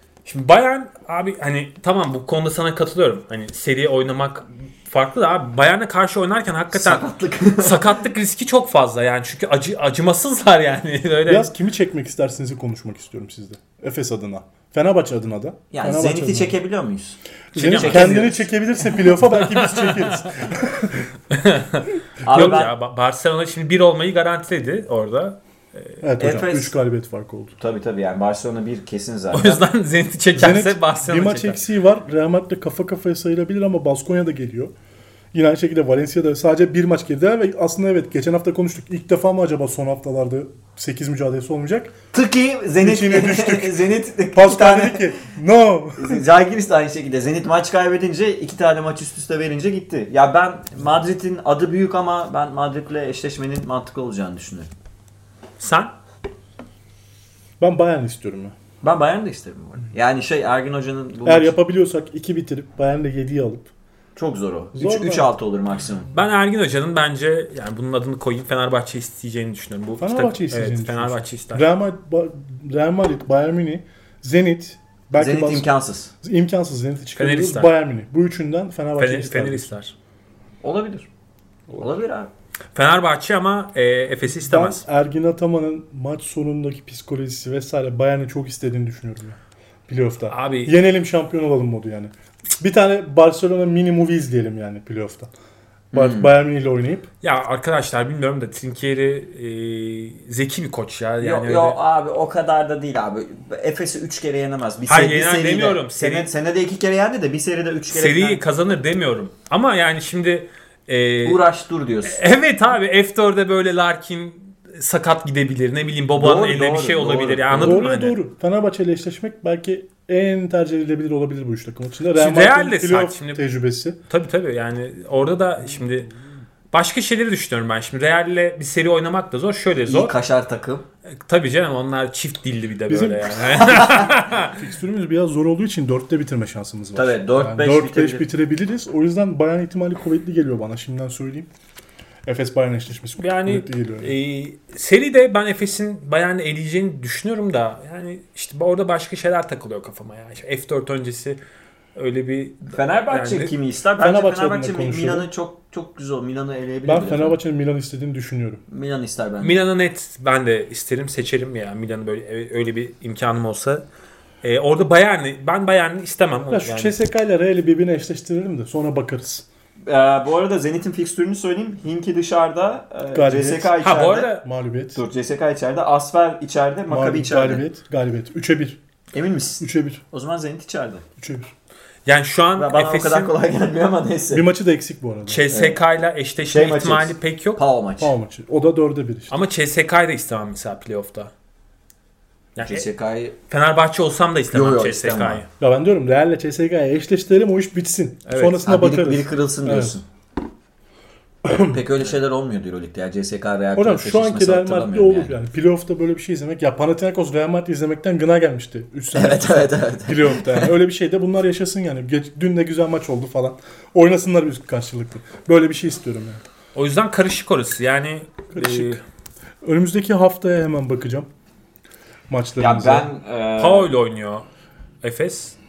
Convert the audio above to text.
Şimdi Bayern abi hani tamam bu konuda sana katılıyorum. Hani seriye oynamak farklı da abi Bayern'e karşı oynarken hakikaten Sakatlık. sakatlık riski çok fazla yani. Çünkü acı acımasızlar yani. Öyle Biraz kimi çekmek istersinizi konuşmak istiyorum sizde. Efes adına. Fenerbahçe adına da. Yani Fenerbahçe Zenit'i adına. çekebiliyor muyuz? Zenit Çekemiyoruz. kendini çekebilirse playoff'a belki biz çekeriz. Abi Yok ben ya Ba- Barcelona şimdi bir olmayı garantiledi orada. Evet hocam. Efes- 3 galibiyet farkı oldu. tabii tabii yani Barcelona bir kesin O zaten. yüzden Zenit'i çekerse Zenit bir Barcelona maç çeker. eksiği var. Real Madrid kafaya kafaya sayılabilir ama Baskonya da geliyor. Yine aynı şekilde Valencia'da sadece bir maç girdiler ve aslında evet geçen hafta konuştuk. İlk defa mı acaba son haftalarda 8 mücadelesi olmayacak? Tıki Zenit İçine düştük. Zenit iki Pascal tane dedi ki no. Zalgiris de aynı şekilde Zenit maç kaybedince iki tane maç üst üste verince gitti. Ya ben Madrid'in adı büyük ama ben Madrid'le eşleşmenin mantıklı olacağını düşünüyorum. Sen? Ben Bayern istiyorum ya. Ben Bayern'i de isterim bu arada. Yani şey Ergin Hoca'nın bu Eğer maç- yapabiliyorsak 2 bitirip Bayern'le 7'yi alıp çok zor o. Zor da. 3-6 olur maksimum. Ben Ergin Hoca'nın bence yani bunun adını koyayım Fenerbahçe isteyeceğini düşünüyorum. Bu Fenerbahçe işte- isteyeceğini evet, düşünüyorsun. Fenerbahçe ister. Real Madrid, Ba- Real Madrid, Bayern Münih, Zenit belki Zenit Bas- imkansız. imkansız Zenit'i çıkarıyoruz. ister. Bayern Münih. Bu üçünden Fenerbahçe Fener, ister. Fener ister. Olabilir. Olabilir abi. Fenerbahçe ama e, Efes'i Ben istemez. Ergin Ataman'ın maç sonundaki psikolojisi vesaire Bayern'i çok istediğini düşünüyorum ya. Playoff'ta. Abi- Yenelim şampiyon olalım modu yani. Bir tane Barcelona mini movie izleyelim yani playoff'ta. Hmm. Ba- Bayern Münih ile oynayıp. Ya arkadaşlar bilmiyorum da Trinkieri e, zeki bir koç ya. Yani yok öyle- yok abi o kadar da değil abi. Efes'i 3 kere yenemez. Bir, Hayır, seri- bir yener seride. demiyorum. Sene, Seri- senede 2 kere yendi de bir seride 3 kere seriyi yener. kazanır demiyorum. Ama yani şimdi e, uğraş dur diyorsun. evet abi F4'de böyle Larkin sakat gidebilir. Ne bileyim Boba'nın Doğru, eline bir doğru, şey doğru. olabilir. Ya, anladın mı? doğru hani? doğru. Fenerbahçe ile eşleşmek belki en tercih edilebilir olabilir bu üç takım içinde. Real Şimdi Real de Madrid'in playoff sakin. tecrübesi. Tabii tabii yani orada da şimdi başka şeyleri düşünüyorum ben. Şimdi Real'le bir seri oynamak da zor. Şöyle İyi zor. kaşar takım. Tabii canım onlar çift dilli bir de Bizim- böyle yani. Fikstürümüz biraz zor olduğu için 4'te bitirme şansımız var. Tabii, dört, beş 4-5 bitirebilir. bitirebiliriz. O yüzden Bayern ihtimali kuvvetli geliyor bana şimdiden söyleyeyim. Efes Bayern eşleşmesi Yani kuvvetli geliyor. e, seride ben Efes'in Bayern'i eleyeceğini düşünüyorum da yani işte orada başka şeyler takılıyor kafama ya. İşte F4 öncesi öyle bir Fenerbahçe Yani- kimi ister? Bence Fenerbahçe Fenerbahçe, adına Mi- konuşuyorum. Milan'ı çok çok güzel. Milan'ı eleyebilir. Ben bile. Fenerbahçe'nin Milan istediğini düşünüyorum. Milan ister bence. Milan'ı net ben de isterim seçerim ya Milan'ı böyle e, öyle bir imkanım olsa. E, orada Bayern'i ben Bayern'i istemem. Ya şu Yani- CSK ile Real'i birbirine eşleştirelim de sonra bakarız. Ee, bu arada Zenit'in fikstürünü söyleyeyim. Hinki dışarıda, e, Galibiyet. CSK içeride. ha bu arada Mağlubiyet. Dur, CSK içeride, Asfer içeride, Maccabi Mağlubiyet. içeride. Galibiyet. Galibiyet. 3'e 1. Emin misin? 3'e 1. O zaman Zenit içeride. 3'e 1. yani şu an Bana o kadar Efes'in kolay gelmiyor ama neyse. Bir maçı da eksik bu arada. CSK ile eşleşme Şey maçı- ihtimali pek yok. Pau maçı. Pau maçı. O da 4'e 1 işte. Ama CSK'yı da istemem mesela playoff'ta. Yani E, CSK'yı Fenerbahçe olsam da istemem Yo, yo, CSK'yı. istemem. Ya ben diyorum Real'le CSK'yi eşleştirelim o iş bitsin. Evet. Sonrasına Ha, biri, bakarız. biri kırılsın Evet. diyorsun. Pek öyle şeyler olmuyor Euroleague'de ya. CSK Real Hocam Madrid şu anki eşleşmesi Real Madrid'de hatırlamıyorum olur yani. Playoff'ta böyle bir şey izlemek. Ya Panathinaikos Real Madrid izlemekten gına gelmişti. 3 sene. evet evet evet. Playoff'ta yani. Öyle bir şey de bunlar yaşasın yani. Geç, dün de güzel maç oldu falan. Oynasınlar biz karşılıklı. Böyle bir şey istiyorum yani. O yüzden karışık orası. Yani Karışık. Önümüzdeki haftaya hemen bakacağım. Ya Maçlarımıza. ben e, e, Paul oynuyor Efes.